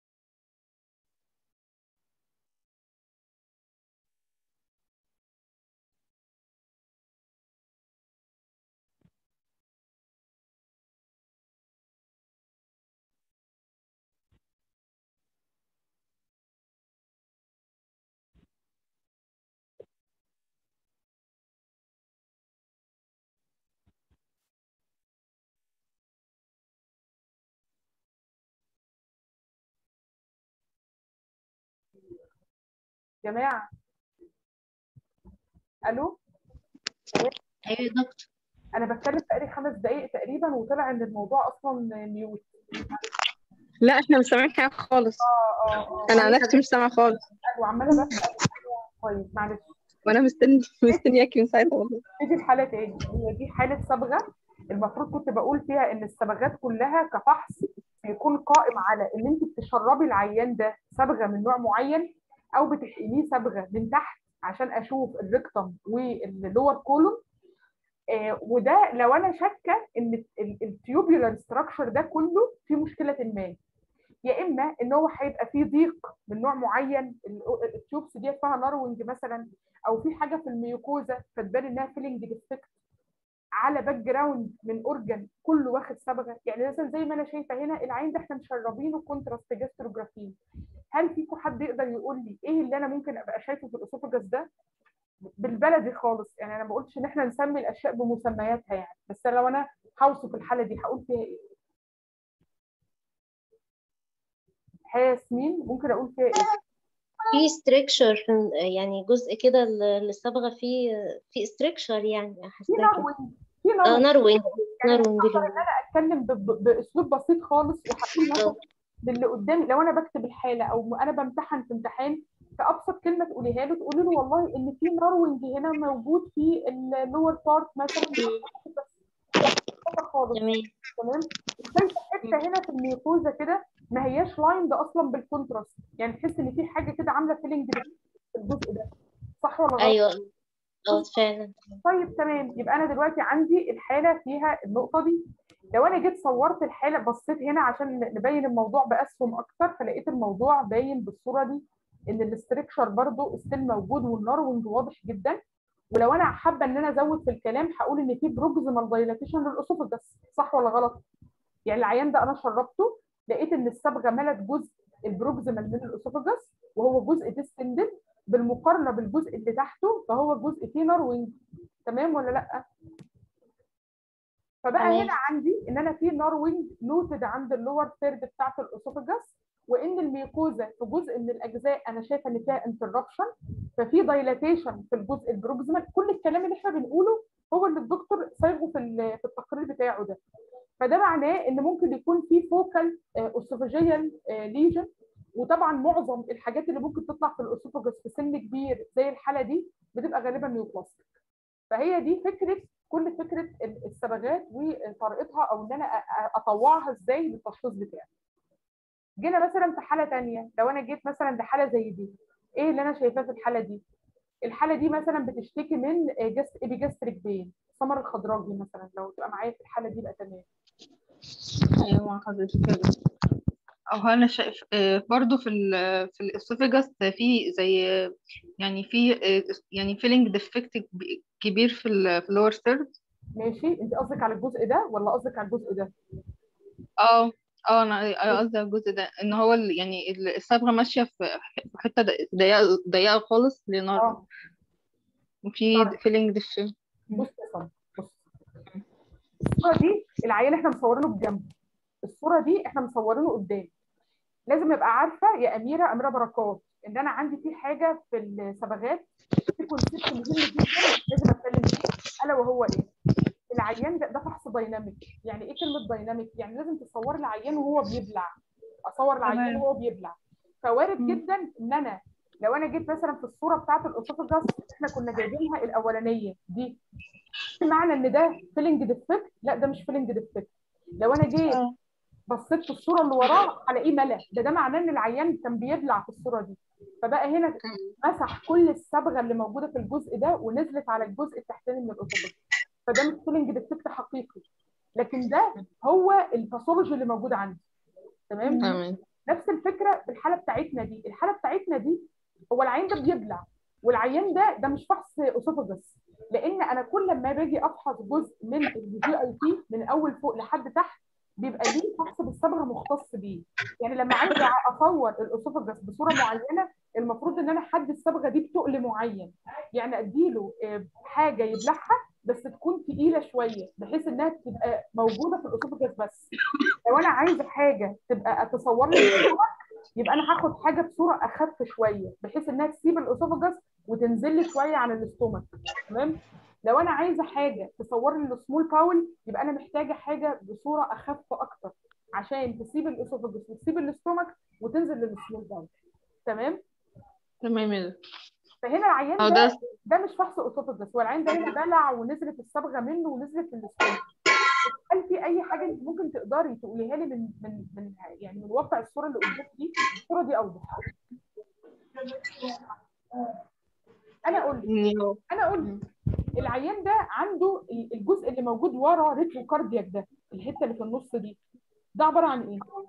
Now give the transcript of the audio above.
جماعة. ألو؟ أيوه يا دكتور. أنا بتكلم بقالي خمس دقائق تقريبا وطلع إن الموضوع أصلا ميوت. لا إحنا مش سامعين حاجة خالص. آه آه أنا عن نفسي مش سامعة خالص. وعماله بس طيب معلش. وأنا مستني مستنياكي من ساعتها والله. تيجي الحالة تاني. هي دي حالة صبغة. المفروض كنت بقول فيها إن الصبغات كلها كفحص بيكون قائم على إن أنت بتشربي العيان ده صبغة من نوع معين. أو بتحقنيه صبغة من تحت عشان أشوف الريكتم واللور كولون آه وده لو أنا شاكة إن التيوبيولار ستراكشر ده كله فيه مشكلة ما. يا إما إن هو هيبقى فيه ضيق من نوع معين ال- التيوبس دي فيها ناروينج مثلا أو في حاجة في الميوكوزا فتبان إنها فيلنج ديفكت على باك جراوند من اورجن كله واخد صبغة. يعني مثلا زي ما أنا شايفة هنا العين ده إحنا مشربينه كونتراست جاستروجرافين هل فيكم حد يقدر يقول لي إيه اللي أنا ممكن أبقى شايفه في الاسوفجس ده؟ بالبلدي خالص يعني أنا ما قلتش إن إحنا نسمي الأشياء بمسمياتها يعني بس لو أنا هوصف الحالة دي هقول فيها إيه؟ ياسمين ممكن أقول فيها إيه؟ في ستريكشر يعني جزء كده الصبغة فيه في ستريكشر يعني في ناروينج في آه ناروينج ناروينج يعني ناروينج أقدر إن أنا أتكلم بأسلوب بسيط خالص وهقول مثلا للي قدامي. لو أنا بكتب الحالة أو أنا بمتحن في امتحان فأبسط كلمة تقوليها له تقولي له والله إن في ناروينج هنا موجود في اللور بارت مثلا. خالص تمام؟ تمام وشايفه حتة هنا في الميوكوزا كده ما هياش لايند أصلا بالكونتراست يعني تحس إن في حاجة كده عاملة فيلنج في الجزء ده. صح ولا غلط؟ أيوه. آه فعلا. طيب تمام. يبقى أنا دلوقتي عندي الحالة فيها النقطة دي. لو أنا جيت صورت الحالة بصيت هنا عشان نبين الموضوع بأسهم أكتر فلقيت الموضوع باين بالصورة دي إن الاستركشر برضو ستيل موجود والناروينج واضح جدا ولو أنا حابة إن أنا أزود في الكلام هقول إن في بروكسيمال دايلاتيشن للاسوفجس صح ولا غلط؟ يعني العيان ده أنا شربته لقيت إن الصبغة ملت جزء البروكسيمال من الاسوفجس وهو جزء ديستندد بالمقارنة بالجزء اللي تحته فهو جزء فيه ناروينج تمام ولا لأ؟ فبقى تمام. هنا عندي إن أنا في ناروينج نوتد عند اللور ثيرد بتاعت الاسوفجس وإن الميوكوزا في جزء من الأجزاء أنا شايفة إن فيها انتربشن ففي دايلاتيشن في الجزء البروكسيمال. كل الكلام اللي إحنا بنقوله هو اللي الدكتور صايغه في في التقرير بتاعه ده. فده معناه إن ممكن يكون في فوكال اسوفاجيال ليجن وطبعا معظم الحاجات اللي ممكن تطلع في الاسوفاجس في سن كبير زي الحالة دي بتبقى غالبا نيوبلاستيك فهي دي فكرة كل فكرة الصبغات وطريقتها أو إن أنا أطوعها إزاي للتشخيص بتاعي. جينا مثلا في حالة تانية. لو أنا جيت مثلا لحالة زي دي إيه اللي أنا شايفاه في الحالة دي؟ الحالة دي مثلا بتشتكي من جست ايبيجاستريك بين ثمر الخضراجي مثلا. لو تبقى معايا في الحالة دي يبقى تمام. أيوه مع حضرتك. كده أو أنا شايف آه، برضو في ال في الإسوفيجاس في زي يعني في آه، يعني فيلينج ديفكت كبير في ال في اللور ثيرد ماشي. انت قصدك على الجزء ده ولا قصدك على الجزء ده؟ آه آه أنا أنا قصدي على الجزء ده ان هو يعني الصبغه ماشية في حتة ضيقة ضيقة خالص لنار آه. وفي. فيلينج ديفكت بص يا بص. الصورة دي العيان إحنا مصورينه بجنب. الصورة دي إحنا مصورينه قدام. لازم ابقى عارفة يا أميرة أميرة بركات إن أنا عندي في حاجة في الصبغات في كونسيبت مهم جدا لازم أتكلم فيه ألا وهو إيه؟ العيان ده, ده فحص دايناميك يعني إيه كلمة دايناميك؟ يعني لازم تصور العيان وهو بيبلع. أصور العيان. وهو بيبلع. فوارد. جدا إن أنا لو أنا جيت مثلا في الصورة بتاعت الاسوفجاس إحنا كنا جايبينها الأولانية دي. معنى إن ده فيلنج ديفكت لا ده مش فيلنج ديفكت لو أنا جيت آه. بصيت في الصورة اللي وراه هلاقيه ملا. ده ده معناه إن العيان كان بيبلع في الصورة دي. فبقى هنا مسح كل الصبغة اللي موجودة في الجزء ده ونزلت على الجزء التحتاني من الاسوفجاس فده مش فيلنج ديفكت حقيقي. لكن ده هو الباثولوجي اللي موجود عندي. تمام؟ تمام. نفس الفكرة في الحاله بتاعتنا دي. الحالة بتاعتنا دي هو العيان ده بيبلع والعيان ده ده مش فحص اسوفجس لأن أنا كل ما باجي أفحص جزء من الجي اي تي من أول فوق لحد تحت بيبقى ليه فحص بالصبغه مختص بيه. يعني لما عايزة اصور الاسوفجس بصورة معينة المفروض إن أنا أحدد الصبغه دي بتقل معين. يعني أديله آه، حاجة يبلعها بس تكون تقيلة شوية بحيث إنها تبقى موجودة في الاسوفجس بس. لو أنا عايزة حاجة تبقى تصور لي يبقى أنا هاخد حاجة بصورة أخف شوية بحيث إنها تسيب الاسوفجس وتنزل لي شوية عن الاستومك تمام؟ لو أنا عايزة حاجة تصور لي السمول باول يبقى أنا محتاجة حاجة بصورة أخف أكتر عشان تسيب الاسوفجس وتسيب الاستومك وتنزل للسمول باول تمام؟ تمام يا فهنا العيان آه ده ده ده مش فحص اسوفجس هو العين ده هنا بلع ونزلت الصبغة منه ونزلت الاستومك هل في أي حاجة أنت ممكن تقدري تقوليها لي من من من يعني من واقع الصورة اللي قدامك دي؟ الصورة دي أوضح. أنا هو أنا أقول لك. العيان ده عنده الجزء اللي موجود ورا ريتروكاردياك ده الحتة اللي في النص دي. ده عبارة عن إيه؟